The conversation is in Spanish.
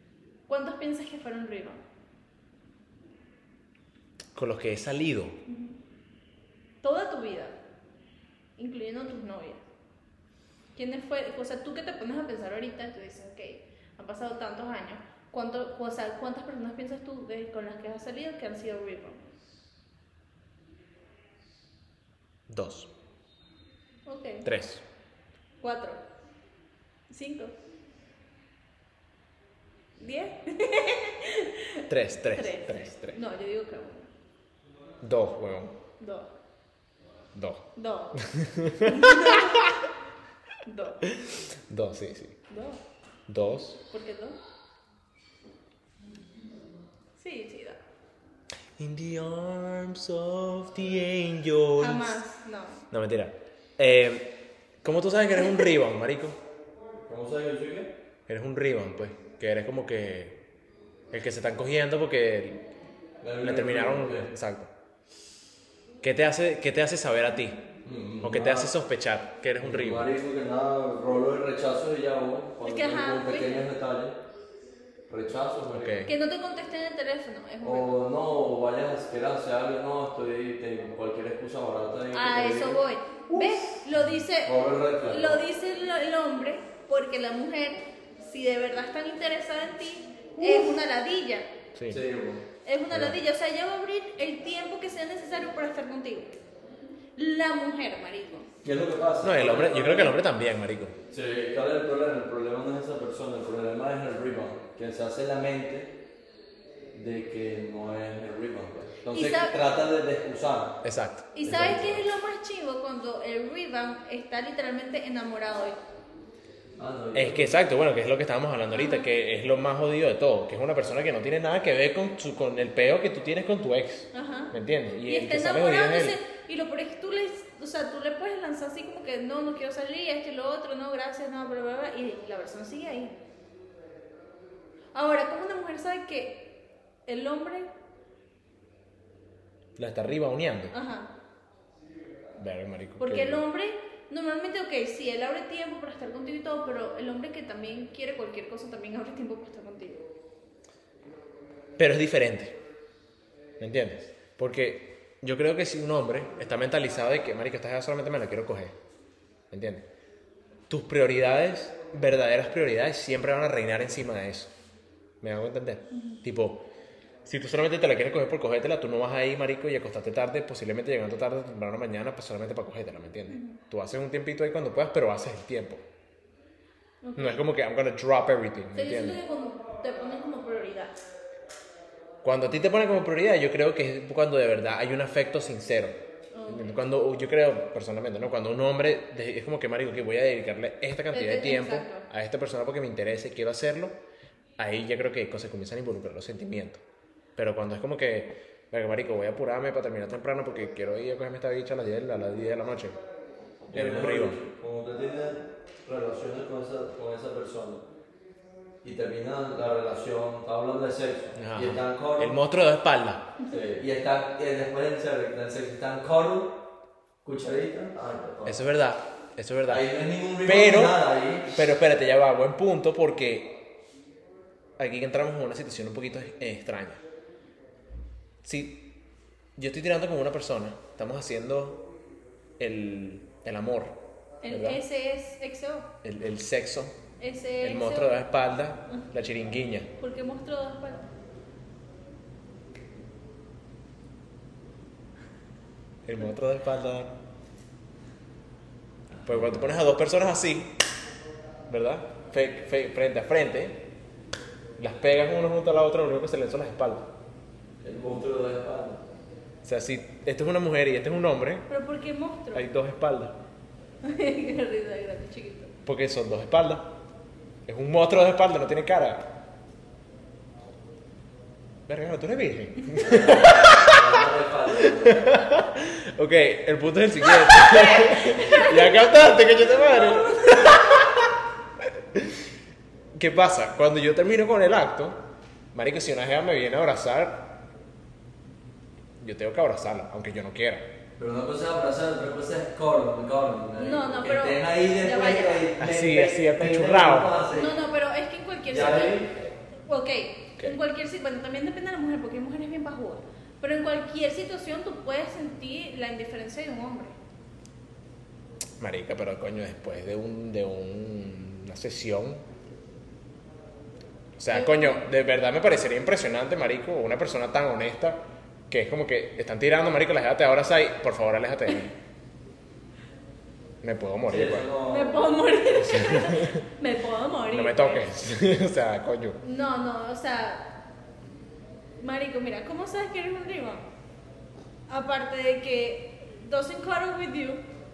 ¿Cuántos piensas que fueron rebound? Con los que he salido, Toda tu vida, incluyendo tus novias. ¿Quiénes fue? O sea, tú que te pones a pensar ahorita, tú dices, ok, han pasado tantos años. ¿Cuánto, o sea, ¿Cuántas personas piensas tú de- con las que has salido que han sido rebound? dos, Ok. tres. Cuatro. Cinco. Diez. Tres, tres, tres, tres. No, yo digo que uno. Dos, huevón. Dos. Dos. Dos. dos. Dos, sí, sí. Dos. Dos. ¿Por qué dos? Sí, sí, dos. In the arms of the angels. Jamás, no. No, mentira. Eh, ¿Cómo tú sabes que eres un rebound, marico? ¿Cómo sabes que yo soy qué? Eres un rebound, pues. Que eres como que. El que se están cogiendo porque le terminaron. Exacto. ¿Qué te, hace, ¿Qué te hace saber a ti? Mm, ¿O qué te nada. hace sospechar que eres un rebound? Marico, que nada, rolo de rechazo y ya, bueno, cuando Es que, ajá, con ¿viste? pequeños detalles. Rechazo, marico. Ok. Que no te contesten el teléfono, es un O no, o vayas a esperarse algo, no, estoy, tengo cualquier excusa barata. y A que te Ah, eso digan. voy. ¿Ves? Lo dice, Rolo de rechazo. lo dice el, el hombre porque la mujer, si de verdad está interesada en ti, es una ladilla. Sí. Sí, bueno. Es una ladilla, o sea, ella va a abrir el tiempo que sea necesario para estar contigo. La mujer, marico. ¿Qué es lo que pasa? No, el hombre. Yo creo que el hombre también, marico. Sí, ¿cuál es el problema? El problema no es esa persona, el problema es el rebound, que se hace la mente de que no es el rebound. pues. Entonces sabe- trata de, de excusar. Ah, Exacto. ¿Y sabes qué es lo más chingo cuando el rebound está literalmente enamorado de Ah, no, Es que exacto, bueno, que es lo que estábamos hablando ahorita, que es lo más jodido de todo, que es una persona que no tiene nada que ver con, su- con el peo que tú tienes con tu ex. Ajá. ¿Me entiendes? Y, el está que sale jodido enamorado, es él. entonces, y lo peor es que tú le, o sea, tú le puedes lanzar así como que no, no quiero salir, esto y lo otro, no, gracias, no, bla, bla, bla, y la persona sigue ahí. Ahora, ¿cómo una mujer sabe que el hombre, La está arriba uneando. ajá, Verga, marico. Porque qué- el hombre, normalmente, ok, sí, él abre tiempo para estar contigo y todo, pero el hombre que también quiere cualquier cosa también abre tiempo para estar contigo. Pero es diferente. ¿Me entiendes? Porque yo creo que si un hombre está mentalizado de que, marico, esta jeva solamente me la quiero coger. ¿Me entiendes? Tus prioridades, verdaderas prioridades, siempre van a reinar encima de eso. ¿Me hago entender? Tipo, si tú solamente te la quieres coger por cogértela, tú no vas ahí, marico, y acostarte tarde, posiblemente llegando tarde, temprano mañana, pues solamente para cogértela, ¿me entiendes? Tú haces un tiempito ahí cuando puedas, pero haces el tiempo. Ok. No es como que I'm gonna drop everything, O ¿me sea, yo siento entiendes? que cuando te ponen como prioridad. Cuando a ti te ponen como prioridad, yo creo que es cuando de verdad hay un afecto sincero. Cuando yo creo, personalmente, ¿no? Cuando un hombre de- es como que, marico, que voy a dedicarle esta cantidad de Este- tiempo exacto. a esta persona porque me interesa y quiero hacerlo, ahí ya creo que co- se comienzan a involucrar los sentimientos. Pero cuando es como que, verga, marico, voy a apurarme para terminar temprano porque quiero ir a cogerme esta bicha a las 10, de la- a las 10 de la noche. Como Ya te me digo, arriba. Como usted tiene relaciones con esa, con esa persona y termina la relación, está hablando de sexo Ajá. y están cuddle, El monstruo de dos espaldas. sí, y, están, y después del sexo, del sexo están cuddle, cucharita, ay, por favor. Eso es verdad, eso es verdad. Ahí no hay ningún rebound Pero, ni nada ahí. pero espérate, ya va, buen punto, porque aquí entramos en una situación un poquito eh, extraña. Si yo estoy tirando con una persona, estamos haciendo el, el amor, El, ¿verdad? ese es XO. El, el sexo, Ese es el XO. monstruo de la espalda, la chiringuiña. ¿Por qué monstruo de dos patas? El monstruo de la espalda. Pues cuando tú pones a dos personas así, ¿verdad? Fe- fe- frente a frente, las pegas uno junto a la otra, lo único que se le hizo las espaldas. El monstruo de la espalda. O sea, si esta es una mujer y este es un hombre, ¿Pero por qué monstruo? hay dos espaldas. qué risa, grande, chiquito. Porque son dos espaldas. Es un monstruo de espaldas, no tiene cara. Verga, no, tú eres virgen. Ok, el punto es el siguiente. ya captaste que yo te madre. ¿Qué pasa? Cuando yo termino con el acto, marico, si una jeva me viene a abrazar, yo tengo que abrazarla, aunque yo no quiera. Pero una cosa es abrazar, otra cosa es corn, corn. No, no, que pero- Estén ahí ya después. va, ya va. ahí, Así, ven, así, ven, apachurrado. ven cómo hace. No, no, pero es que en cualquier Ya sitio. ven. Ok, en cualquier sitio. Bueno, también depende de la mujer, porque hay mujeres bien bajudas. Pero en cualquier situación tú puedes sentir la indiferencia de un hombre. Marica, pero coño, después de, un, de un- una sesión. O sea, coño, de verdad me parecería impresionante, marico, una persona tan honesta que es como que están tirando, marico, la jeva te abraza y por favor, aléjate de mí. Me puedo Sí, morir, eso pues. no- Me puedo morir. me puedo morir. No me toques. o sea, coño. No, no, o sea, Marico, mira, ¿cómo sabes que eres un diva? Aparte de que doesn't cuddle with you,